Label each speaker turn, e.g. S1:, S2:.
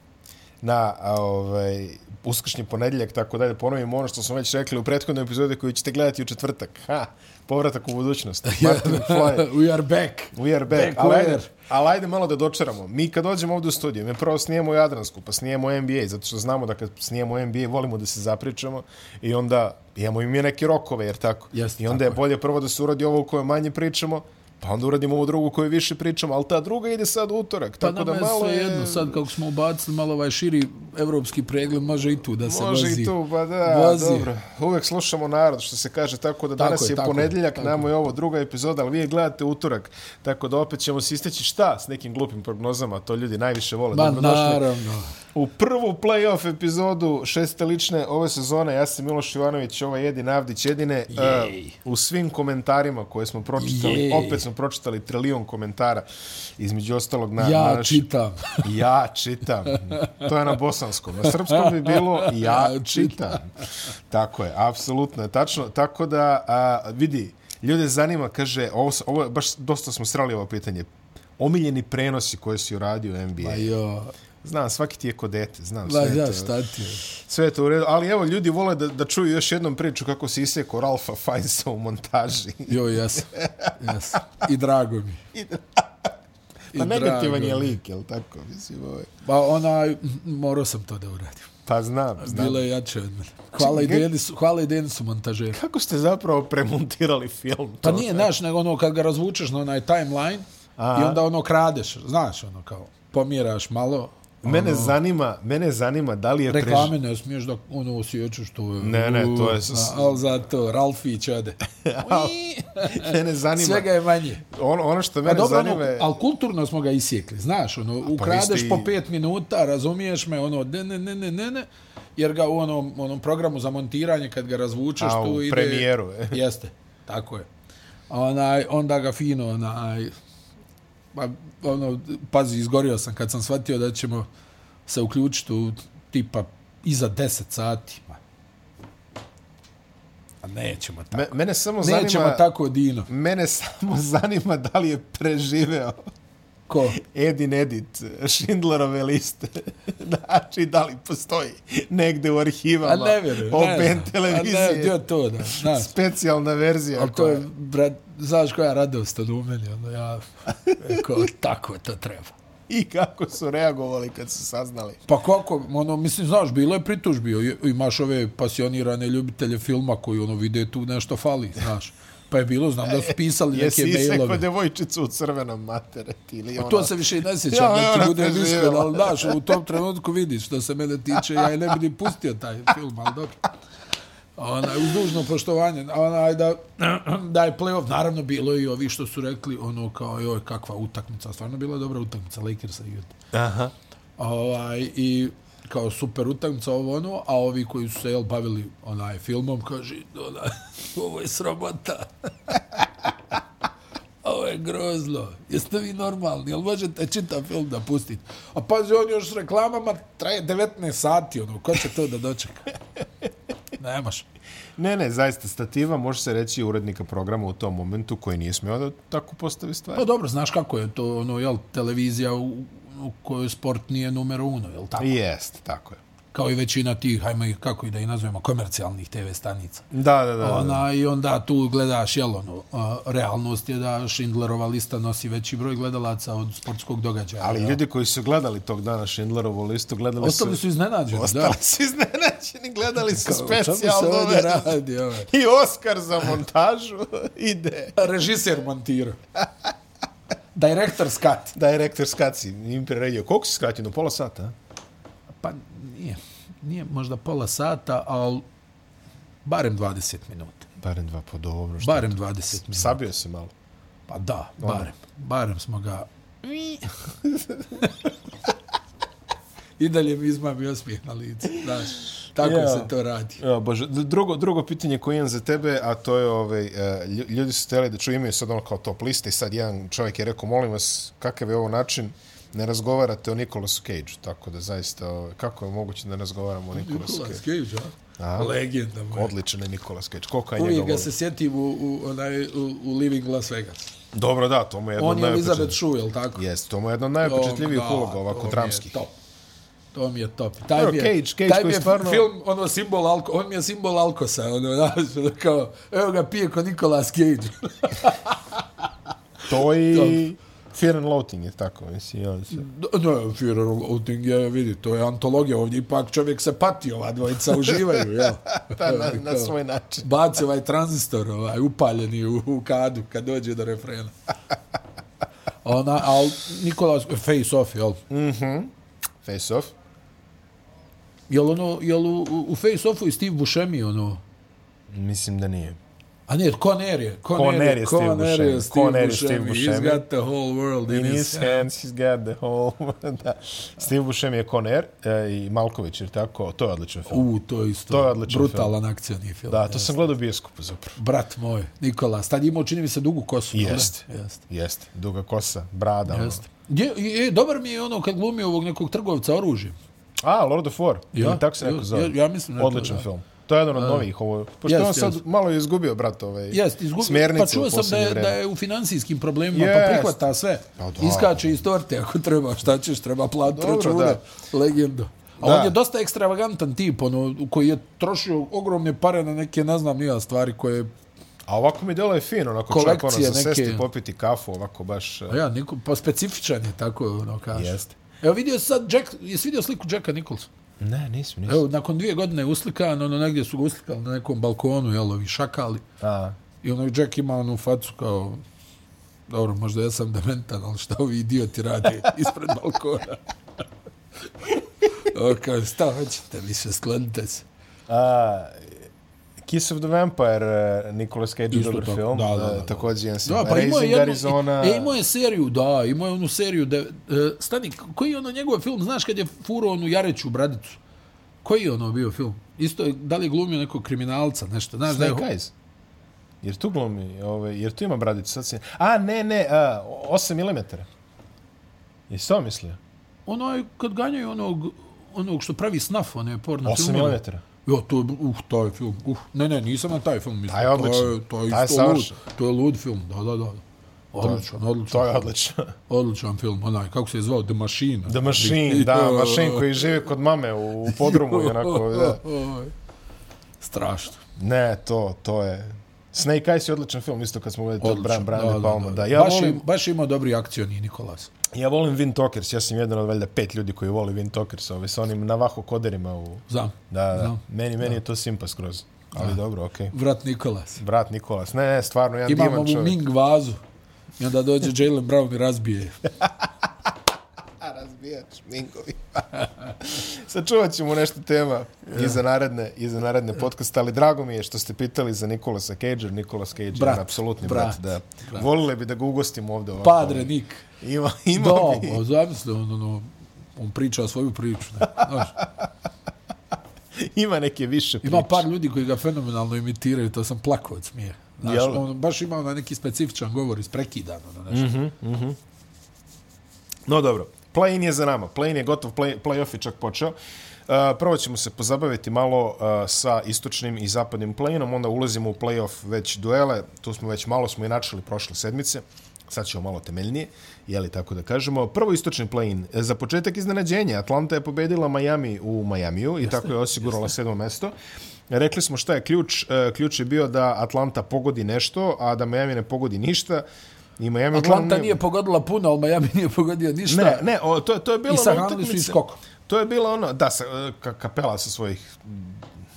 S1: na a, ovaj, uskršnji ponedjeljak, tako da da ponovimo ono što smo već rekli u prethodnoj epizodi koju ćete gledati u četvrtak. Ha, povratak u budućnost. Martin McFly,
S2: We are back.
S1: we are back.
S2: Back
S1: ali, ajde,
S2: weather.
S1: ali ajde malo da dočeramo. Mi kad dođemo ovdje u studiju, mi prvo snijemo Jadransku, pa snijemo NBA, zato što znamo da kad snijemo NBA volimo da se zapričamo i onda imamo i mi neke rokove, jer tako?
S2: Jeste,
S1: I onda
S2: tako
S1: je bolje prvo da se uradi ovo u kojoj manje pričamo, pa onda uradimo ovu drugu koju više pričamo, ali ta druga ide sad u utorak,
S2: Pa
S1: tako da
S2: nama je
S1: malo
S2: sve
S1: je...
S2: jedno, sad kako smo ubacili malo ovaj širi evropski pregled, može i tu da se
S1: Može
S2: vozi.
S1: i tu, pa da,
S2: Vozi.
S1: dobro. Uvek slušamo narod, što se kaže, tako da
S2: Tako
S1: danas
S2: je,
S1: je,
S2: tako je,
S1: ponedjeljak,
S2: tako
S1: nama je ovo druga epizoda, ali vi je gledate utorak, tako da opet ćemo se isteći šta s nekim glupim prognozama, to ljudi najviše vole.
S2: Ma
S1: Dobrodošli
S2: naravno.
S1: u prvu play-off epizodu šeste lične ove sezone. Ja sam Miloš Ivanović, ovo je Jedin Avdić. Jedine,
S2: Jej.
S1: uh, u svim komentarima koje smo pročitali,
S2: Jej.
S1: opet smo pročitali trilion komentara, između ostalog na, na
S2: Ja
S1: naš-
S2: čitam.
S1: Ja čitam. To je na bosanskom. Na srpskom bi bilo ja
S2: Ja
S1: čitam. Tako je, apsolutno je tačno. Tako da, a, vidi, ljude zanima, kaže, ovo, s- ovo je, baš dosta smo srali ovo pitanje. Omiljeni prenosi koje si uradio u NBA.
S2: Pa jo,
S1: Znam, svaki ti je ko dete, znam.
S2: la,
S1: sve, je
S2: ja,
S1: to,
S2: šta ti je?
S1: sve je to u redu. Ali evo, ljudi vole da, da čuju još jednom priču kako si isekao Ralfa Fajnsa u montaži.
S2: Jo, jesam. Jesam. I drago mi. I
S1: Pa negativan
S2: drago
S1: je
S2: mi.
S1: lik, jel tako? Mislim, ovo je.
S2: Pa onaj, m, morao sam to da uradim.
S1: Pa znam, znam.
S2: Bilo je jače od mene. Hvala i
S1: Čekaj,
S2: Denisu, hvala i Denisu montažeru.
S1: Kako ste zapravo premontirali film?
S2: Pa
S1: To-
S2: nije, znaš, nego ono kad ga razvučeš na onaj timeline
S1: Aha.
S2: i onda ono kradeš, znaš, ono kao, pomiraš malo,
S1: Mene zanima, mene zanima da li je preživio.
S2: Ono- reklame ne smiješ da ono osjećaš to. je-
S1: Ne, ne, to je s-
S2: A, ali zato, Ralfić ode. Uii,
S1: Mene zanima.
S2: Svega je manje.
S1: Ono, ono što
S2: Pa
S1: mene
S2: dobro, ono,
S1: zanima je...
S2: ali kulturno smo ga isjekli, znaš, ono, ukradeš
S1: i-
S2: po pet minuta, razumiješ me, ono, ne, ne, ne, ne, ne, ne, jer ga u onom, onom programu za montiranje, kad ga razvučeš,
S1: A,
S2: tu
S1: u
S2: ide...
S1: premijeru, e.
S2: Jeste, tako je. Onaj, onda ga fino, onaj, pa, ono, pazi, izgorio sam kad sam shvatio da ćemo se uključiti u tipa iza 10 sati, ma. A nećemo tako.
S1: Me, mene samo
S2: Nećemo
S1: zanima...
S2: tako, Dino.
S1: Mene samo zanima da li je preživeo
S2: Ko?
S1: Edin Edit Schindlerove liste. Znači, da li postoji negde u
S2: A
S1: arhivama
S2: ne vjerujem. ne
S1: OBN
S2: znam. A ne,
S1: televizije.
S2: gdje to, da, znaš.
S1: specijalna verzija.
S2: Ali to je, brat, znaš koja radost od u meni, ono ja, ko, tako to treba.
S1: I kako su reagovali kad su saznali.
S2: Pa kako, ono, mislim, znaš, bilo je pritužbi, i- imaš ove pasionirane ljubitelje filma koji, ono, vide tu nešto fali, znaš. Pa je bilo, znam da su pisali neke
S1: Jesi isekao
S2: mailove.
S1: devojčicu u crvenom materet ili ono...
S2: To se više i ne sjećam,
S1: Ja,
S2: da
S1: ona
S2: ti budem
S1: preživjela.
S2: iskren, ali znaš, u tom trenutku vidiš što se mene tiče, ja i ne bi ni pustio taj film, ali dobro. Ona, uz dužno poštovanje, onaj da, da je playoff, naravno bilo je i ovi što su rekli, ono kao, joj, kakva utakmica, stvarno bila je dobra utakmica, Lakersa i Utah
S1: Aha.
S2: ovaj, i kao super utakmica ovo ono, a ovi koji su se jel, bavili onaj filmom, kaže, onaj, ovo je sramota. ovo je grozno. Jeste vi normalni? Jel možete čitav film da pustite? A pazi, on još s reklamama traje 19 sati, ono, ko će to da dočeka? Nemaš.
S1: Ne, ne, zaista, stativa može se reći urednika programa u tom momentu koji nije smio da tako postavi
S2: Pa
S1: stvari.
S2: dobro, znaš kako je to, ono, jel, televizija u, u kojoj sport nije numero uno, jel tako?
S1: Jest, tako je.
S2: Kao i većina tih, hajmo ih, kako i da ih nazovemo, komercijalnih TV stanica.
S1: Da, da, da. da.
S2: Ona, I onda tu gledaš, jel ono, a, realnost je da Schindlerova lista nosi veći broj gledalaca od sportskog događaja.
S1: Ali
S2: jel?
S1: ljudi koji su gledali tog dana Schindlerovu listu, gledali
S2: Ostali
S1: su...
S2: su iznenađeni, da.
S1: Ostali su iznenađeni, gledali su
S2: O čemu se
S1: specijalno
S2: ovdje
S1: verziju.
S2: radi? Ovaj?
S1: I Oscar za montažu ide.
S2: Režiser montira. Director skat.
S1: Direktor skaci, im priredio. Koliko si skratio? No, pola sata? a?
S2: Pa nije, nije možda pola sata, ali barem 20 minuta.
S1: Barem dva po dobro. Što...
S2: Barem 20 minuta.
S1: Sabio se malo.
S2: Pa da, barem. Barem smo ga... I dalje mi izmami osmijeh na lice. Znaš, tako
S1: Ja.
S2: se to radi.
S1: Ja, bože, drugo, drugo pitanje koje imam za tebe, a to je, ovaj, e, lju- ljudi su htjeli da čuju, imaju sad ono kao top liste i sad jedan čovjek je rekao, molim vas, kakav je ovo način ne razgovarate o Nikolasu Cage-u, tako da zaista, ovaj, kako je moguće da ne razgovaramo o Nikolasu
S2: Nikolas
S1: Cage-u?
S2: Cage, a?
S1: A?
S2: Legenda moja.
S1: Odličan je Nikolas Cage, koliko ja njega
S2: Uvijek ga
S1: volim.
S2: se sjetim u, u, onaj, u, u Living Las Vegas.
S1: Dobro, da, to mu je jedno
S2: On
S1: od
S2: je Elizabeth
S1: najopečetljivijih.
S2: Shue, je li tako?
S1: Jest, to mu je jedno od
S2: To-
S1: najopečetljivijih
S2: da,
S1: uloga
S2: to
S1: ovako
S2: mi je
S1: dramskih.
S2: Top. To mi je top. Taj
S1: Evo,
S2: mi je,
S1: Cage, Cage
S2: taj
S1: koji
S2: mi je
S1: stvarno-
S2: film, ono, simbol alko, on mi je simbol alkosa, ono, znaš, kao, evo ga pije ko Nikolas Cage.
S1: To i Fear and Loathing je tako, mislim, on se...
S2: Da, Ne, Führer Outing je, vidi, to je antologija, ovdje ipak čovjek se pati, ova dvojica uživaju, jel?
S1: Da, Pa, na, na svoj način.
S2: Baci ovaj tranzistor, ovaj, upaljeni u, u kadu, kad dođe do refrena. Ona, al, Nikolas, face off, jel?
S1: Face Off.
S2: Jel ono, jel u, u- u face offu i Steve Buscemi, ono,
S1: Mislim da nije.
S2: A Pa ne, Conner je.
S1: Conner je Steve Buscemi. Conner je Steve
S2: He's
S1: Buscemi.
S2: got the whole world in
S1: In his
S2: his hand.
S1: hands, he's got the whole... da. Steve Buscemi je Con Air e, i Malković, jer tako? To je odličan film.
S2: U, to je isto.
S1: To je odličan
S2: Brutalan akcioni film.
S1: Da, to sam gledao u bioskopu zapravo.
S2: Brat moj, Nikola, tad je imao, čini mi se, dugu kosu. jel da?
S1: Jest.
S2: Jest.
S1: Jeste, duga kosa, brada. ono.
S2: Jest. Je, je, dobar mi je ono kad glumi ovog nekog trgovca oružjem.
S1: A, Lord of War.
S2: Ja,
S1: Ili tako se
S2: ja,
S1: neko zove.
S2: ja mislim da je to,
S1: Odličan
S2: da.
S1: film. To je jedan od novih. Ovo, pošto
S2: Jest,
S1: on sad
S2: jest.
S1: malo je izgubio, brat, ovaj,
S2: Jest, izgubio.
S1: smernice
S2: pa čuo
S1: u
S2: sam da
S1: posljednje
S2: je,
S1: vreme.
S2: da je u financijskim problemima,
S1: Jest.
S2: pa prihvata sve.
S1: Pa da.
S2: Iskače iz torte ako treba, šta ćeš, treba platiti
S1: Dobro,
S2: račune. Legenda. A
S1: Da.
S2: on je dosta ekstravagantan tip, ono, koji je trošio ogromne pare na neke, ne znam, nija stvari koje...
S1: A ovako mi delo je fino, onako čovjek ono,
S2: Kolekcije
S1: za sesti,
S2: neke.
S1: popiti kafu, ovako baš... e.
S2: A ja, niko, pa specifičan je, tako ono kaže.
S1: Jeste.
S2: Evo vidio si sad, Jack, jesi vidio sliku Jacka Nicholsona?
S1: Ne, nisam, nisam.
S2: Evo, nakon dvije godine je uslikan, ono, negdje su ga uslikali na nekom balkonu, jel, ovi šakali.
S1: A,
S2: I onaj Jack ima onu facu kao, dobro, možda ja sam dementan, ali šta ovi idioti rade ispred balkona? o, kao, šta hoćete, više sklonite se.
S1: a, Kiss of the Vampire, eh, Nicolas Cage je
S2: Isto
S1: dobar
S2: tako,
S1: film.
S2: da, da, da.
S1: eh, Također jedan sam.
S2: Da, pa imao je,
S1: Raising
S2: jednu,
S1: Arizona.
S2: e, imao je seriju, da, imao je onu seriju. De, e, stani, k- koji je ono njegov film, znaš kad je furo onu Jareću bradicu? Koji je ono bio film? Isto je, da li je glumio nekog kriminalca, nešto, znaš da je...
S1: Snake Eyes. Jer tu glumi, ovaj, jer tu ima bradicu. Sad se... A, ne, ne, a, 8 mm. Jesi to mislio?
S2: Onaj, kad ganjaju onog, onog što pravi snaf, one porno
S1: 8
S2: filmove.
S1: mm.
S2: Jo, to je, uh, to je film. Uh, ne, ne, nisam na taj film. mislio.
S1: Taj je odličan.
S2: To je, to je,
S1: Taj je
S2: isto lud,
S1: savršen.
S2: to je lud film, da, da, da. Odličan, odličan.
S1: To je odlično.
S2: Odličan film, onaj, kako se je zvao, The Machine.
S1: The Machine, da, Machine koji živi kod mame u podrumu i onako, da.
S2: Strašno.
S1: Ne, to, to je... Snake Eyes je odličan film, isto kad smo gledali to
S2: Odličan.
S1: Brian, Brian De Palma. Da, ja,
S2: baš,
S1: volim,
S2: im, baš ima dobri akcioni, Nikolas.
S1: ja volim Vin Talkers, ja sam jedan od valjda pet ljudi koji voli Vin Talkers, ovaj, sa onim Navajo koderima u...
S2: Znam.
S1: Da, da.
S2: Znam.
S1: Meni, meni je to simpa skroz. Ali dobro, okej.
S2: Vrat Nikolas.
S1: Brat Nikolas, ne, ne, stvarno, jedan
S2: Imamo
S1: divan
S2: ovu
S1: čovjek.
S2: Ming vazu. I onda dođe Jalen Brown i razbije.
S1: A razbijač mingovi. Sačuvat ćemo nešto tema i za naredne, i za naredne podcaste, ali drago mi je što ste pitali za Nikolasa Cage-a. Nikolas Cage je
S2: Brat,
S1: jedan apsolutni
S2: brat,
S1: brat. da. Volile bi da ga ugostimo ovde. Ovako.
S2: Padre Nik.
S1: Ima, ima bi.
S2: Dobro, zamisli, on, ono, on priča svoju priču. Ne? Znaš,
S1: Ima neke više priče.
S2: Ima par ljudi koji ga fenomenalno imitiraju, to sam plakao od smije. Znaš,
S1: Jel? Mhm.
S2: on baš ima onaj neki specifičan govor isprekidan, ono nešto.
S1: No dobro, play-in je za nama. Play-in je gotov, play, play-off je čak počeo. Uh, prvo ćemo se pozabaviti malo uh, sa istočnim i zapadnim play-inom, onda ulazimo u play-off već duele, tu smo već malo smo i načeli prošle sedmice, sad ćemo malo temeljnije, jeli tako da kažemo. Prvo istočni play-in, E, za početak iznenađenje, Atlanta je pobedila Miami u Majamiju i tako je osigurala sedmo mesto. Rekli smo šta je ključ, E, ključ je bio da Atlanta pogodi nešto, a da Miami ne pogodi ništa. I Miami uglavnom
S2: Atlanta nije pogodila puno, ali Miami nije pogodio ništa.
S1: Ne, ne, o, to, je- to je bila
S2: I
S1: ona
S2: sahranili su i
S1: utakmica.
S2: skokom.
S1: To je bila ona, da, sa, e, ka, kapela sa svojih